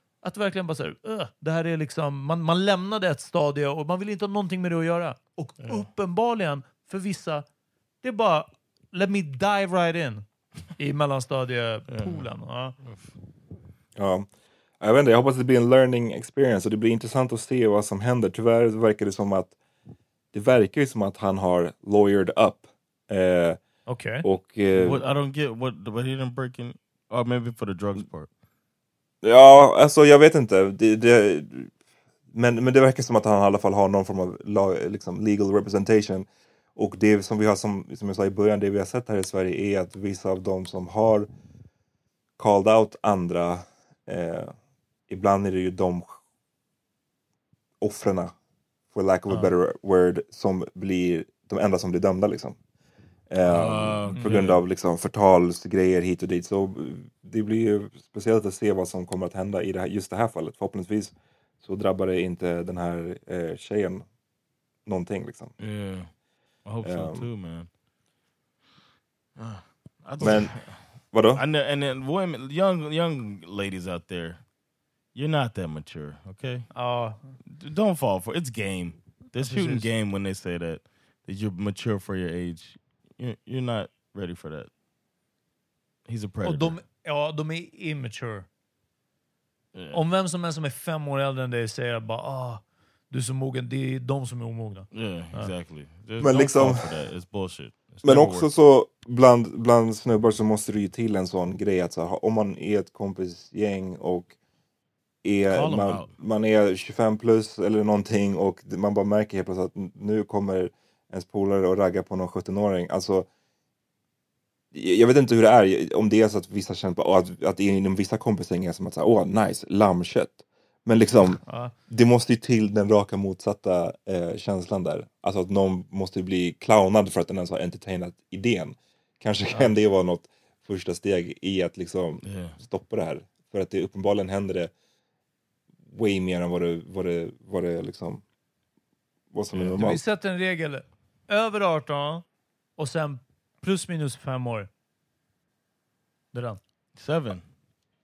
Att verkligen bara såhär, "Ugh, det här är liksom, man, man lämnade ett stadie och man vill inte ha någonting med det att göra. Och uppenbarligen, för vissa, det är bara, let me dive right in i mellanstadiepoolen. Ja. Ja. Jag vet inte, jag hoppas att det blir en learning experience och det blir intressant att se vad som händer. Tyvärr verkar det som att det verkar ju som att han har lawyered up. Eh, Okej. och eh, What I don't get what but he didn't break in. Or maybe for the drugs part. Ja, alltså jag vet inte. Det, det, men, men det verkar som att han i alla fall har någon form av lag, liksom legal representation. Och det som vi har, som, som jag sa i början, det vi har sett här i Sverige är att vissa av dem som har called out andra, eh, ibland är det ju de offren, for lack of a better word, som blir de enda som blir dömda liksom. Eh, Ah, På grund av liksom förtalsgrejer hit och dit. Så det blir ju speciellt att se vad som kommer att hända i det här, just det här fallet. Förhoppningsvis så drabbar det inte den här eh, tjejen någonting. Liksom. Yeah. I hope so Um, too, man. Ah, I just- Men vadå? I know, and then women, young young ladies out there, you're not that mature, okay? D- Don't fall for it's game. They're shooting precis. game when they say that that you're mature for your age. You're you're not ready for that. He's a predator. Och de, ja, de är immature. Yeah. Om vem som helst som är fem år äldre än dig säger bara ah, du är så mogen, det är de som är omogna. yeah, exactly. Just Men don't liksom- fall for that. It's bullshit. It's Men också worked. så bland, bland snubbar så måste det ju till en sån grej att så här, om man är ett kompisgäng och är, man, man är 25 plus eller någonting och man bara märker helt plötsligt att nu kommer ens polare och ragga på någon 17-åring. Alltså, jag vet inte hur det är, om det är så att vissa känner på, att, att det inom vissa kompisgäng är som att säga, åh nice, lammkött. Men liksom, Ja. det måste ju till den raka motsatta eh, känslan där. Alltså att någon måste bli clownad för att den ens har entertainat idén. Kanske kan det vara något första steg i att liksom Yeah. stoppa det här. För att det uppenbarligen händer det way mer än vad det, vad det, vad det liksom vad som är Vi normalt. sätter en regel. Över 18 och sen plus minus fem år. Det är den. Seven.